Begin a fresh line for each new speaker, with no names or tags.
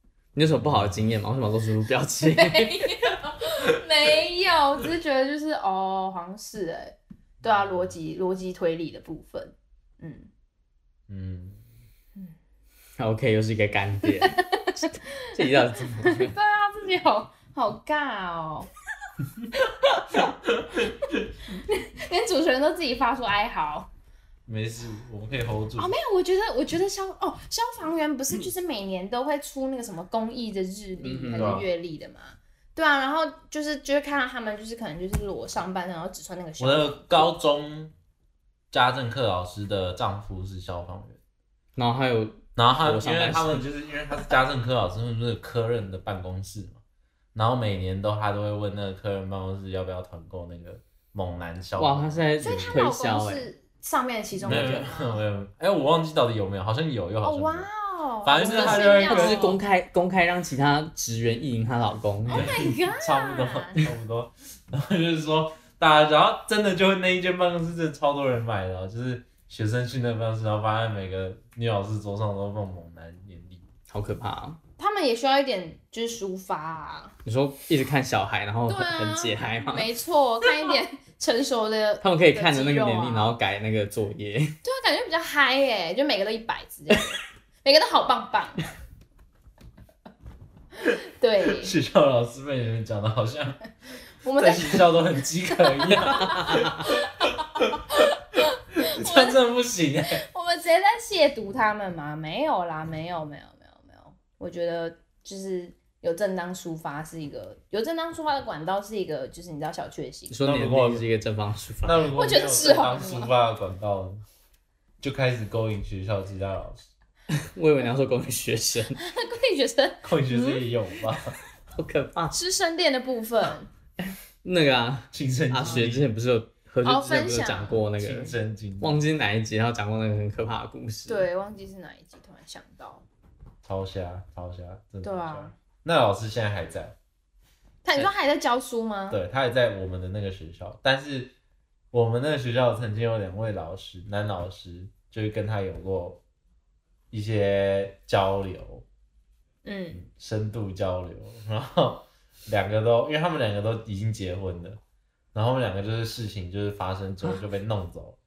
你有什么不好的经验吗？为什么露出表 情？
没有，我只是觉得就是哦，好像是哎、对啊，逻辑逻辑推理的部分，嗯，
嗯，
OK，又是一个 干爹，这一道怎么了？
对啊，自己好好尬 哦，连主持人都自己发出哀嚎。
没事，我们可以 hold 住
哦，。没有，我觉得，我觉得消哦，消防员不是就是每年都会出那个什么公益的日历
嗯
还
哼
啊
是月历的嘛？对啊，然后就是就会看到他们就是可能就是裸上半身，然后只穿那个小
我的高中家政课老师的丈夫是消防员，
然后还有
然后他
我
们
上
因为
班
他们就是因为他是家政科老师，他们是科任的办公室嘛，然后每年都他都会问那个科任办公室要不要团购那个猛男消
哇，他
防。
是在
所以她老
推销
公
哎、
是上面其中一
没有没
个
有
吗。
没有，哎、我忘记到底有没有，好像有，又
哦
好像没有。
哇哦，
反正
好
就是
炫
她就会
耀
他
哦
只是公开公开让其他职员意淫她老公、
Oh my god！
差不多，差不多。然后就是说，大家然后真的就那一间办公室真的超多人买的哦，就是学生去那办公室，然后发现每个女老师桌上都放猛男眼力，
好可怕、哦！
他们也需要一点就是抒发啊，
你说一直看小孩，然后
对
很、
啊
很解嗨吗？
没错，看一点成熟 的，
他们可以看着那
的肌
个年
肉啊
龄，然后改那个作业。
对啊，感觉比较嗨耶，就每个都一百之 类的，每个都好棒棒。对，
学校老师被你们讲的好像
我们
在
在
学校都很饥渴一样。 这样真的不行哎、
我们直接在亵渎他们吗？没有啦，没有，没有，没有，没有。我觉得就是有正当抒发是一个有正当抒发的管道是一个，就是你知道小确幸
你。说年龄是一个正方抒发，
那如果
我觉得是哦
当抒发的管道呢，就开始勾引学校其他老师，
我以为你要说公民学生，
跟你觉得
勾引学生也有吧？
嗯
好可怕。
师生恋的部分，
那个啊，
亲身
阿
经
学之
历，
前不是有何
哦
学之前不是有
分享
讲过那个
亲，身经历，
忘记哪一集，然后讲过那个很可怕的故事。，
对，忘记是哪一集，突然想到，
超瞎，超瞎，真的
对
超瞎。
啊。
那老师现在还在，
他你说他还在教书吗？
对他还在我们的那个学校，但是我们那个学校曾经有两位老师，男老师就是跟他有过一些交流，
嗯，
深度交流， 然后两个都，因为他们两个都已经结婚了，然后他们两个就是事情就是发生之后就被弄走，